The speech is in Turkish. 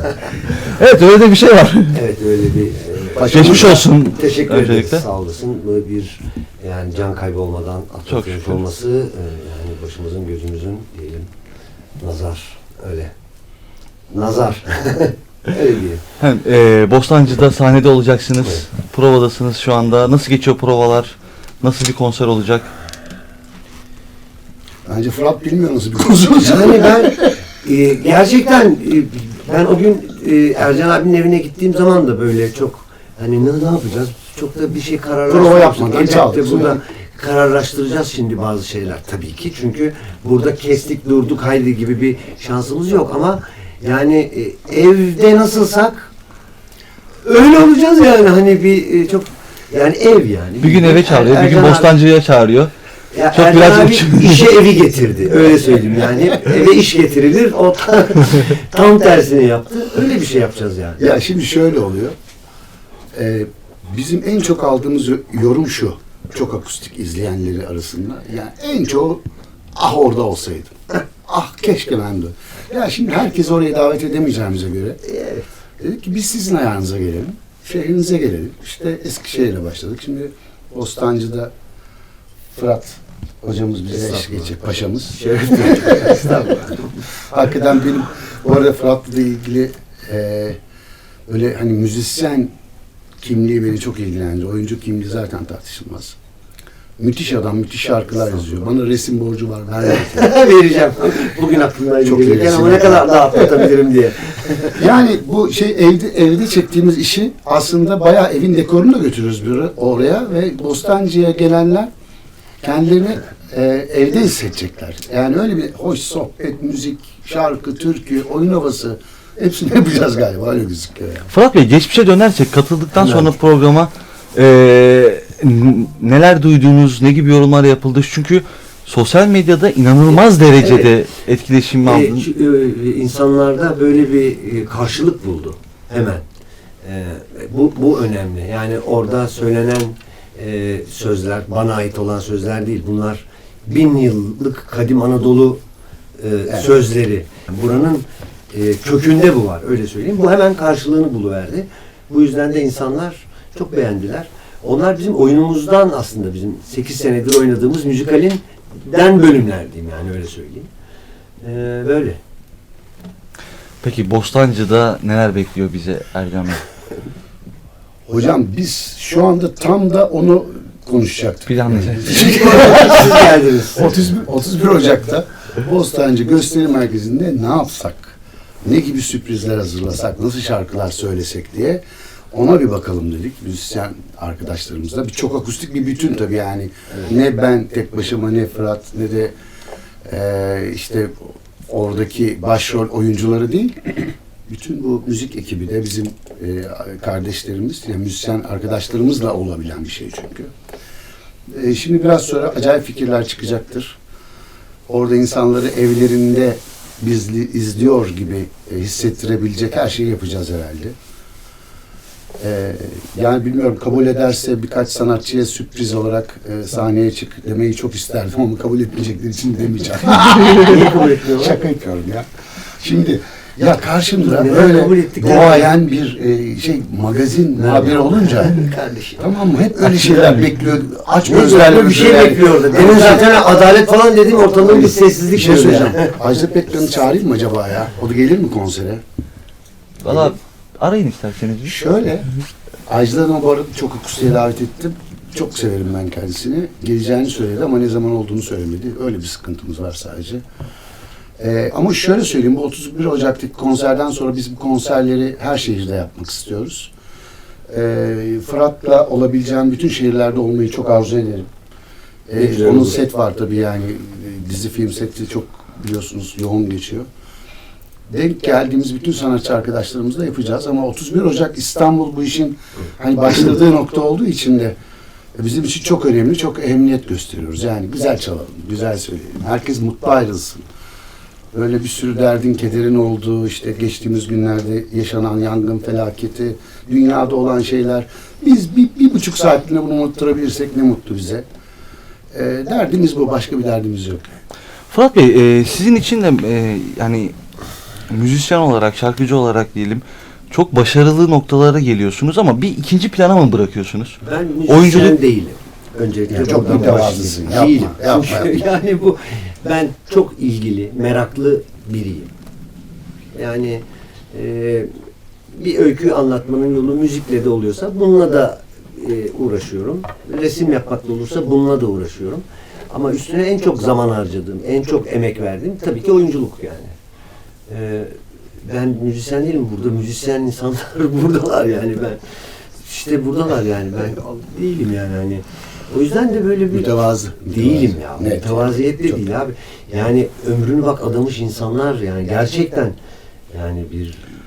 Evet öyle de bir şey var. evet öyle bir e, Geçmiş olsun. Teşekkür Öncelikle. ederiz. Sağ olasın. Böyle bir yani can kaybı olmadan atlatılmış şükür. olması e, yani başımızın gözümüzün diyelim nazar öyle. Nazar. öyle diyelim. Hem, e, Bostancı'da sahnede olacaksınız. Provadasınız şu anda. Nasıl geçiyor provalar? Nasıl bir konser olacak? Bence Fırat bilmiyor nasıl bir konusu olacak. Yani ben e, gerçekten e, ben o gün e, Ercan abinin evine gittiğim zaman da böyle çok hani ne, ne yapacağız? Çok da bir şey. Prova yapmadan Elbette çaldık, burada kararlaştıracağız şimdi bazı şeyler tabii ki. Çünkü burada kestik durduk haydi gibi bir şansımız yok ama yani e, evde nasılsak öyle olacağız yani hani bir e, çok yani ev yani. Bir gün eve çağırıyor, bir gün Ercan abi- Bostancı'ya çağırıyor. ya Çok Ercan biraz abi uç- işe evi getirdi. Öyle söyleyeyim yani. Eve iş getirilir. O ta- tam tersini yaptı. Öyle bir şey yapacağız yani. Ya şimdi şöyle oluyor. Ee, bizim en çok aldığımız yo- yorum şu. Çok akustik izleyenleri arasında. Yani en çoğu ah orada olsaydım. ah keşke ben de. Ya şimdi herkes oraya davet edemeyeceğimize göre Evet. dedik ki biz sizin ayağınıza gelelim. Şehrinize gelelim. İşte Eskişehir'le başladık. Şimdi Bostancı'da Fırat hocamız bize eşlik edecek paşamız. Şeref. Hakikaten benim bu arada Fırat'la ilgili e, böyle hani müzisyen kimliği beni çok ilgilendiriyor. Oyuncu kimliği zaten tartışılmaz. Müthiş adam, müthiş şarkılar yazıyor. Bana resim borcu var. Vereceğim. Bugün aklımdan Çok gelirken ama ne kadar daha atlatabilirim diye. yani bu şey evde evde çektiğimiz işi aslında bayağı evin dekorunu da götürüyoruz bir oraya ve Bostancı'ya gelenler kendilerini e, evde hissedecekler. Yani öyle bir hoş sohbet, müzik, şarkı, türkü, oyun havası hepsini yapacağız galiba öyle gözüküyor yani. Fırat Bey geçmişe dönersek katıldıktan Hemen. sonra programa e, n- neler duyduğunuz, ne gibi yorumlar yapıldı? Çünkü sosyal medyada inanılmaz derecede etkileşim E, aldın. ç- e, insanlarda böyle bir e, karşılık buldu hemen. E, bu, bu önemli. Yani orada söylenen e, sözler, bana ait olan sözler değil. Bunlar bin yıllık kadim Anadolu e, sözleri. Buranın e, kökünde bu var. Öyle söyleyeyim. Bu hemen karşılığını buluverdi. Bu yüzden de insanlar çok beğendiler. Onlar bizim oyunumuzdan aslında bizim 8 senedir oynadığımız müzikalin den bölümler diyeyim yani öyle söyleyeyim. Ee, böyle. Peki Bostancı'da neler bekliyor bize Ercan Bey? Hocam biz şu anda tam da onu konuşacaktık. Planlayacağız. Siz geldiniz. 31, 31 Ocak'ta Bostancı Gösteri Merkezi'nde ne yapsak? Ne gibi sürprizler hazırlasak? Nasıl şarkılar söylesek diye ona bir bakalım dedik. Müzisyen arkadaşlarımızla. Bir çok akustik bir bütün tabii yani. Ne ben tek başıma ne Fırat ne de eee, işte oradaki başrol oyuncuları değil. Bütün bu müzik ekibi de bizim eee, kardeşlerimiz, yani müzisyen arkadaşlarımızla olabilen bir şey çünkü. E, şimdi biraz sonra acayip fikirler çıkacaktır. Orada insanları evlerinde bizli izliyor gibi e, hissettirebilecek her şeyi yapacağız herhalde. E, yani bilmiyorum kabul ederse birkaç sanatçıya sürpriz olarak e, sahneye çık demeyi çok isterdim ama kabul etmeyecekleri için demeyeceğim. Niye kabul etmiyorlar? Şaka yapıyorum ya. Şimdi ya karşımda böyle doğayan bir e, şey magazin muhabiri olunca Kardeşim. Tamam mı? Hep öyle şeyler bekliyor. Aç gözlerle bir şey bekliyordu. Demin zaten adalet falan dedim ortalığı bir sessizlik şey söyleyeceğim. Ajda Pekkan'ı çağırayım mı acaba ya? O da gelir mi konsere? Valla arayın isterseniz. bir. Şöyle. Ajda'nın bu arada çok akustiğe davet ettim. Çok severim ben kendisini. Geleceğini söyledi ama ne zaman olduğunu söylemedi. Öyle bir sıkıntımız var sadece. Ee, ama şöyle söyleyeyim. Bu 31 Ocak'taki konserden sonra biz bu konserleri her şehirde yapmak istiyoruz. Ee, Fırat'la olabileceğim bütün şehirlerde olmayı çok arzu ederim. Ee, onun set var tabii yani e, dizi film seti çok biliyorsunuz yoğun geçiyor. Denk geldiğimiz bütün sanatçı arkadaşlarımızla yapacağız ama 31 Ocak İstanbul bu işin hani başladığı nokta olduğu için de bizim için çok önemli, çok ehemmiyet gösteriyoruz. Yani güzel çalalım, güzel söyleyelim. Herkes mutlu ayrılsın. Böyle bir sürü derdin, kederin olduğu, işte geçtiğimiz günlerde yaşanan yangın felaketi, dünyada olan şeyler. Biz bir, bir buçuk saatliğine bunu unutturabilirsek ne mutlu bize. E, derdimiz bu. Başka bir derdimiz yok. Fırat Bey e, sizin için de e, yani müzisyen olarak, şarkıcı olarak diyelim çok başarılı noktalara geliyorsunuz ama bir ikinci plana mı bırakıyorsunuz? Ben müzisyen Oyunculuk- değilim. Öncelikle Yani çok mütevazısın. Yapma, Değilim. yapma, yapma. yani bu ben çok ilgili, meraklı biriyim. Yani e, bir öykü anlatmanın yolu müzikle de oluyorsa bununla da e, uğraşıyorum. Resim yapmakla olursa bununla da uğraşıyorum. Ama üstüne en çok zaman harcadığım, en çok emek verdiğim tabii ki oyunculuk yani. E, ben müzisyen değilim. Burada müzisyen insanlar buradalar yani ben. işte buradalar yani ben değilim yani hani. O yüzden de böyle bir Mütevazı. değilim ya. Net. Mütevaziyet de Çok- değil abi. Yani ömrünü bak adamış insanlar yani gerçekten yani bir